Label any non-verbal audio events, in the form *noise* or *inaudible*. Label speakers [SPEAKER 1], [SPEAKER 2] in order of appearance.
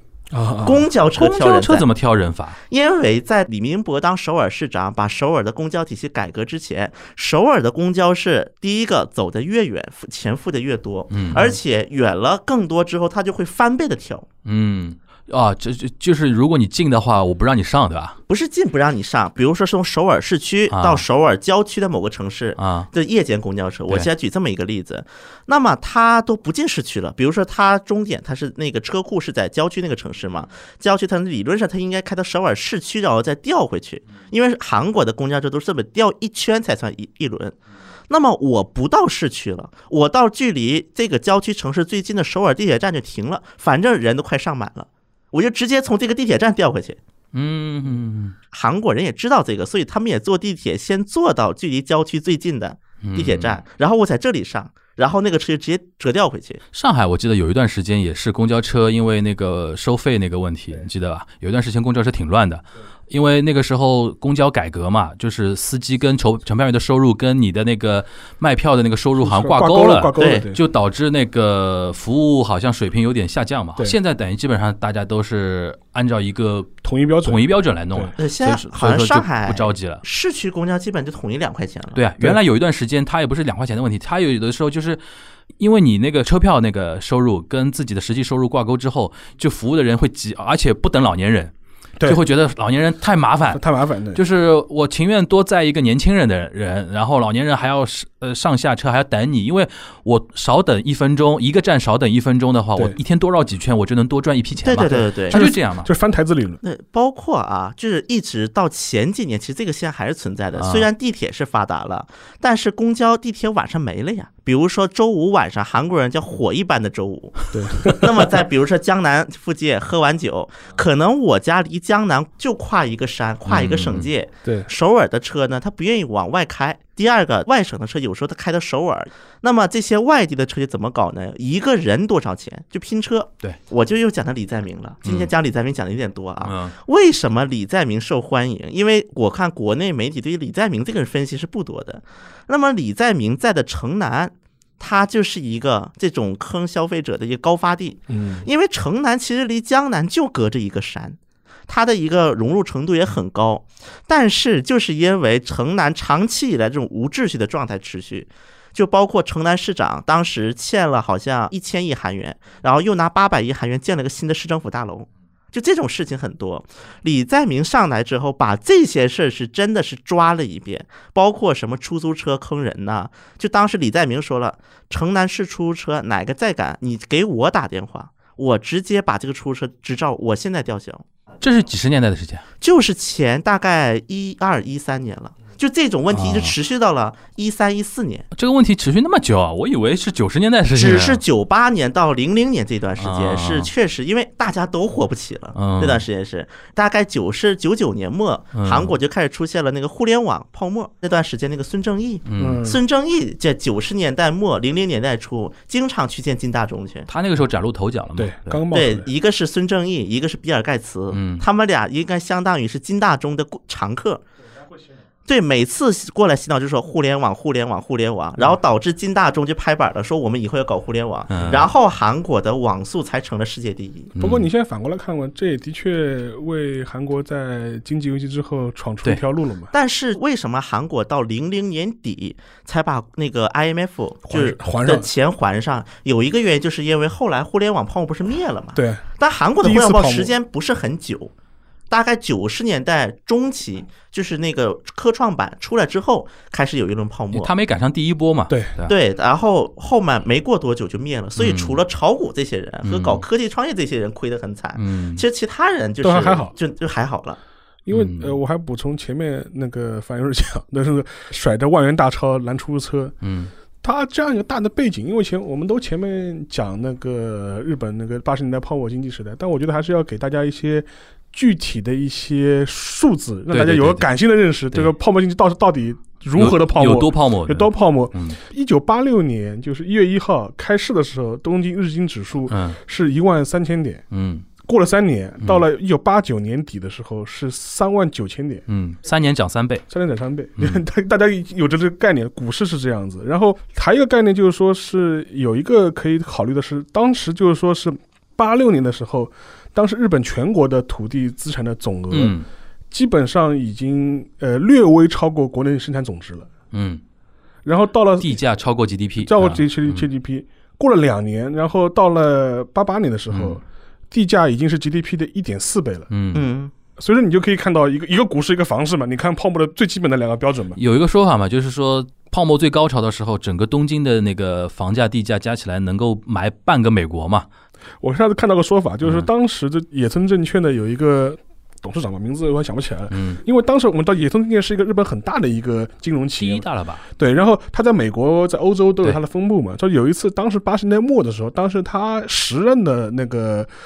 [SPEAKER 1] 啊，
[SPEAKER 2] 公交车
[SPEAKER 3] 公
[SPEAKER 2] 挑
[SPEAKER 3] 交
[SPEAKER 2] 人
[SPEAKER 3] 车
[SPEAKER 2] 在。
[SPEAKER 3] 怎么挑人法？
[SPEAKER 2] 因为在李明博当首尔市长，把首尔的公交体系改革之前，首尔的公交是第一个走得越远，付钱付的越多，
[SPEAKER 3] 嗯
[SPEAKER 2] 而且远了更多之后，他就会翻倍的挑，
[SPEAKER 3] 嗯，啊，这这就是如果你进的话，我不让你上，对吧？
[SPEAKER 2] 不是进不让你上，比如说是从首尔市区
[SPEAKER 3] 啊
[SPEAKER 2] 到首尔郊区的某个城市。
[SPEAKER 3] 啊，
[SPEAKER 2] 的夜间公交车，我
[SPEAKER 3] 对
[SPEAKER 2] 先举这么一个例子，那么它都不进市区了。比如说，它终点它是那个车库是在郊区那个城市嘛，郊区它理论上它应该开到首尔市区，然后再调回去，因为韩国的公交车都是这么调一圈才算一一轮。那么我不到市区了，我到距离这个郊区城市最近的首尔地铁站就停了，反正人都快上满了，我就直接从这个地铁站调回去。
[SPEAKER 3] 嗯嗯
[SPEAKER 2] 韩国人也知道这个，所以他们也坐地铁先坐到距离郊区最近的
[SPEAKER 3] 嗯，
[SPEAKER 2] 地铁站，然后我在这里上，然后那个车就直接折掉回去。
[SPEAKER 3] 上海我记得有一段时间也是公交车，因为那个收费那个问题，你记得吧？有一段时间公交车挺乱的，因为那个时候公交改革嘛，就是司机跟售乘票员的收入跟你的那个卖票的那个收入好像
[SPEAKER 1] 挂
[SPEAKER 3] 钩
[SPEAKER 1] 挂
[SPEAKER 3] 了。
[SPEAKER 1] 钩了，
[SPEAKER 2] 对
[SPEAKER 1] 对，
[SPEAKER 3] 就导致那个服务好像水平有点下降嘛。
[SPEAKER 1] 对
[SPEAKER 3] 现在等于基本上大家都是按照一个
[SPEAKER 1] 统一标准，
[SPEAKER 3] 统一标准来弄了，
[SPEAKER 2] 呃，
[SPEAKER 3] 所
[SPEAKER 2] 现
[SPEAKER 3] 以
[SPEAKER 2] 在
[SPEAKER 3] 说
[SPEAKER 2] 好
[SPEAKER 3] 所
[SPEAKER 2] 像
[SPEAKER 3] 以说
[SPEAKER 2] 上
[SPEAKER 3] 就
[SPEAKER 2] 海
[SPEAKER 3] 不着急了。
[SPEAKER 2] 市区公交基本就统一两块钱了。
[SPEAKER 3] 对啊，
[SPEAKER 1] 对
[SPEAKER 3] 原来有一段时间它也不是两块钱的问题，它有的时候就是因为你那个车票那个收入跟自己的实际收入挂钩之后，就服务的人会急，而且不等老年人，
[SPEAKER 1] 对
[SPEAKER 3] 就会觉得老年人太麻烦。
[SPEAKER 1] 太麻烦了。
[SPEAKER 3] 就是我情愿多载一个年轻人的人，然后老年人还要是呃上下车还要等你，因为我少等一分钟，一个站少等一分钟的话，
[SPEAKER 1] 对
[SPEAKER 3] 我一天多绕几圈，我就能多赚一批
[SPEAKER 2] 对
[SPEAKER 3] 钱
[SPEAKER 2] 对
[SPEAKER 3] 嘛。
[SPEAKER 2] 对对对。
[SPEAKER 3] 他就这样嘛。
[SPEAKER 1] 就翻台子理论，
[SPEAKER 2] 那包括啊，就是一直到前几年，其实这个现象还是存在的。
[SPEAKER 3] 啊
[SPEAKER 2] 虽然地铁是发达了，但是公交、地铁晚上没了呀。比如说周五晚上，韩国人叫火一般的周五。
[SPEAKER 1] 对。
[SPEAKER 2] *laughs* 那么在比如说江南附近喝完酒，可能我家离江南就跨一个山，跨一个省界。
[SPEAKER 1] 对，
[SPEAKER 2] 首尔的车呢，他不愿意往外开。第二个，外省的车有时候他开到首尔，那么这些外地的车就怎么搞呢？一个人多少钱就拼车？
[SPEAKER 3] 对，
[SPEAKER 2] 我就又讲到李在明了。今天讲李在明讲的有点多啊。
[SPEAKER 3] 嗯，
[SPEAKER 2] 为什么李在明受欢迎？因为我看国内媒体对于李在明这个人分析是不多的。那么李在明在的城南，它就是一个这种坑消费者的一个高发地。
[SPEAKER 1] 嗯，
[SPEAKER 2] 因为城南其实离江南就隔着一个山，它的一个融入程度也很高，但是就是因为城南长期以来这种无秩序的状态持续。就包括城南市长当时欠了好像一千亿韩元，然后又拿八百亿韩元建了个新的市政府大楼，就这种事情很多。李在明上来之后，把这些事儿是真的是抓了一遍，包括什么出租车坑人呐、就当时李在明说了，城南市出租车哪个再敢，你给我打电话，我直接把这个出租车执照我现在吊销，
[SPEAKER 3] 这是几十年代的事情。
[SPEAKER 2] 就是前大概一二一三年了，就这种问题一直
[SPEAKER 3] 哦
[SPEAKER 2] 持续到了一三一四年，
[SPEAKER 3] 这个问题持续那么久啊，我以为是九十年代的事情呢。
[SPEAKER 2] 只是九八年到零零年这段时
[SPEAKER 3] 啊
[SPEAKER 2] 间是确实因为大家都火不起了，
[SPEAKER 3] 嗯
[SPEAKER 2] 这段时间是大概九是九九年末，
[SPEAKER 3] 嗯
[SPEAKER 2] 韩国就开始出现了那个互联网泡沫，那段时间那个孙正义。
[SPEAKER 3] 嗯，
[SPEAKER 1] 嗯，
[SPEAKER 2] 孙正义在九十年代末、零零年代初，经常去见金大中去。
[SPEAKER 3] 他那个时候崭露头角了嘛。
[SPEAKER 1] 对，刚冒出
[SPEAKER 2] 对
[SPEAKER 1] 来，，
[SPEAKER 2] 一个是孙正义，一个是比尔盖茨，
[SPEAKER 3] 嗯
[SPEAKER 2] 他们俩应该相当于是金大中的过常客。
[SPEAKER 1] 嗯
[SPEAKER 2] 对，每次过来洗脑就说互联网、互联网、互联
[SPEAKER 1] 嗯
[SPEAKER 2] 网，然后导致金大中就拍板了，说我们以后要搞互联网，
[SPEAKER 3] 嗯
[SPEAKER 2] 然后韩国的网速才成了世界第一。
[SPEAKER 3] 嗯
[SPEAKER 1] 不过你现在反过来看嘛，这也的确为韩国在经济危机之后闯出一
[SPEAKER 3] 对
[SPEAKER 1] 条路了嘛，
[SPEAKER 2] 但是为什么韩国到零零年底才把那个 IMF 就是
[SPEAKER 1] 还还
[SPEAKER 2] 的
[SPEAKER 1] 上，
[SPEAKER 2] 钱还上？有一个原因就是因为后来互联网泡沫不是灭了嘛？
[SPEAKER 1] 对，
[SPEAKER 2] 但韩国的
[SPEAKER 1] 第
[SPEAKER 2] 互
[SPEAKER 1] 一次
[SPEAKER 2] 联网
[SPEAKER 1] 泡沫
[SPEAKER 2] 时间不是很久，大概九十年代中期，就是那个科创板出来之后，开始有一轮泡沫。
[SPEAKER 3] 他没赶上第一波嘛。
[SPEAKER 1] 对
[SPEAKER 3] 吧，
[SPEAKER 2] 对，然后后面没过多久就灭了，所以
[SPEAKER 3] 嗯
[SPEAKER 2] 除了炒股这些人和
[SPEAKER 3] 嗯
[SPEAKER 2] 搞科技创业这些人亏得很惨，
[SPEAKER 3] 嗯
[SPEAKER 2] 其，实其他人就
[SPEAKER 1] 都
[SPEAKER 2] 是
[SPEAKER 1] 还好
[SPEAKER 2] 就就还好了。
[SPEAKER 1] 因为、
[SPEAKER 3] 嗯
[SPEAKER 1] 呃，我还补充前面那个樊勇士讲，那是甩着万元大钞拦出租车，
[SPEAKER 3] 嗯
[SPEAKER 1] 它这样一个大的背景，因为前我们都前面讲那个日本那个八十年代泡沫经济时代，但我觉得还是要给大家一些具体的一些数字，让
[SPEAKER 3] 对
[SPEAKER 1] 大家
[SPEAKER 3] 对
[SPEAKER 1] 有个
[SPEAKER 3] 对
[SPEAKER 1] 感性的认识，
[SPEAKER 3] 对
[SPEAKER 1] 这个泡沫经济到到底如何的泡沫，
[SPEAKER 3] 有有多泡沫？
[SPEAKER 1] 有多泡沫。
[SPEAKER 3] 嗯
[SPEAKER 1] 一九八六年就是一月一号开市的时候，东京日经指数
[SPEAKER 3] 嗯
[SPEAKER 1] 是一万三千点，
[SPEAKER 3] 嗯
[SPEAKER 1] 过了三年
[SPEAKER 3] 嗯，
[SPEAKER 1] 到了一九八九年底的时候是三万九千点。
[SPEAKER 3] 嗯，三年涨三倍。
[SPEAKER 1] 三点三倍
[SPEAKER 3] 嗯，
[SPEAKER 1] *laughs* 大、大家有着这个概念，股市是这样子。然后还有一个概念就是说是有一个可以考虑的是，当时就是说是八六年的时候，当时日本全国的土地资产的总额、
[SPEAKER 3] 嗯
[SPEAKER 1] 基本上已经呃略微超过国内生产总值了。
[SPEAKER 3] 嗯，
[SPEAKER 1] 然后到了
[SPEAKER 3] 地价超过 GDP，
[SPEAKER 1] 叫我
[SPEAKER 3] 啊
[SPEAKER 1] G G
[SPEAKER 3] 嗯
[SPEAKER 1] G D P，过了两年，然后到了八八年的时候。
[SPEAKER 3] 嗯
[SPEAKER 1] 地价已经是 GDP 的一点四倍了，
[SPEAKER 3] 嗯
[SPEAKER 2] 嗯，
[SPEAKER 1] 所以说你就可以看到一个一个股市一个房市嘛，你看泡沫的最基本的两个标准嘛，
[SPEAKER 3] 有一个说法嘛，就是说泡沫最高潮的时候，整个东京的那个房价、地价加起来能够买半个美国嘛。
[SPEAKER 1] 我上次看到个说法，就是
[SPEAKER 3] 嗯
[SPEAKER 1] 当时的野村证券的有一个董事长吧，名字我还想不起来了。
[SPEAKER 3] 嗯，
[SPEAKER 1] 因为当时我们知道野村证券是一个日本很大的一个金融企
[SPEAKER 3] 第一
[SPEAKER 1] 业，
[SPEAKER 3] 大了吧？
[SPEAKER 1] 对，然后他在美国、在欧洲都有
[SPEAKER 3] 对
[SPEAKER 1] 他的分部嘛。就有一次，当时八十年代末的时候，当时他时任的那个